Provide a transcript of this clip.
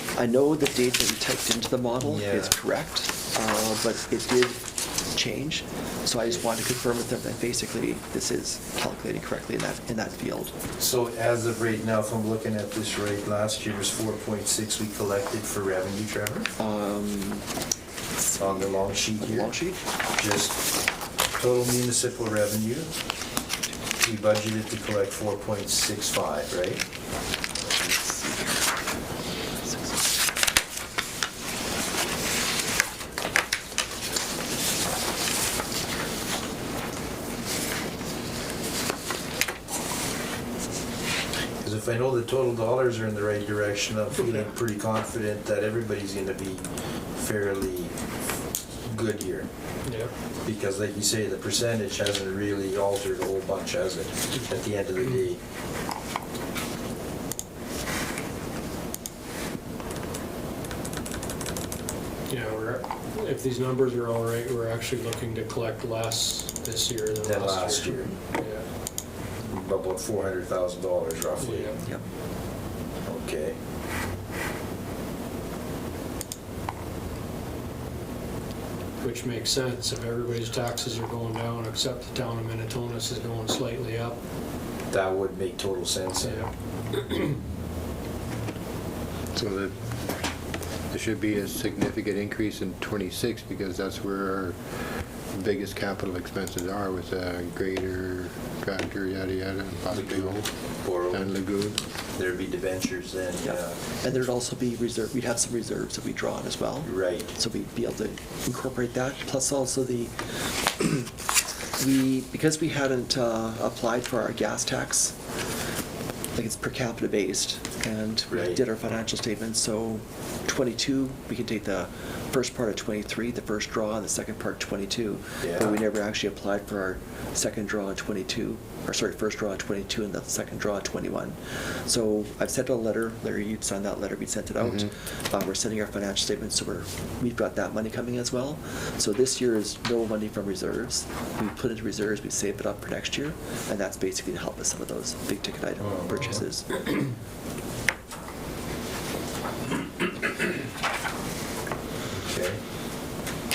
I know the date that we typed into the model is Yeah. correct, uh, but it did change. So I just wanted to confirm with them that basically this is calculated correctly in that, in that field. So as of right now, if I'm looking at this right, last year was 4.6 we collected for revenue, Trevor? Um, On the long sheet here. Long sheet? Just total municipal revenue. We budgeted to collect 4.65, right? Because if I know the total dollars are in the right direction, I'm feeling pretty confident that everybody's going to be fairly good here. Yeah. Because like you say, the percentage hasn't really altered a whole bunch, has it, at the end of the day? Yeah, we're, if these numbers are all right, we're actually looking to collect less this year Than than last last year. year. Yeah. About four hundred thousand dollars roughly. Yeah. Yep. Okay. Which makes sense, if everybody's taxes are going down, except the town of Minnetonka's is going slightly up. That would make total sense. then. Yeah. So that, there should be a significant increase in '26, because that's where our biggest capital expenses are, with a grader, tractor, yada, yada, and possibly Lagoon. all- and Borrow. lagoon. There'd be debentures then, Yeah, yeah. and there'd also be reserve, we'd have some reserves that we draw on as well. Right. So we'd be able to incorporate that, plus also the, we, because we hadn't uh, applied for our gas tax, like it's per capita based, and we Right. did our financial statements, so twenty-two, we can take the first part of twenty-three, the first draw, and the second part twenty-two. But we Yeah. never actually applied for our second draw in twenty-two, or sorry, first draw in twenty-two and the second draw in twenty-one. So I've sent a letter, Larry, you'd signed that letter, we sent it out. Mhm. Mm-hmm. Uh, we're sending our financial statements, so we're, we've got that money coming as well. So this year is no money from reserves. We put into reserves, we save it up for next year, and that's basically to help with some of those big ticket item Mhm. purchases. Okay.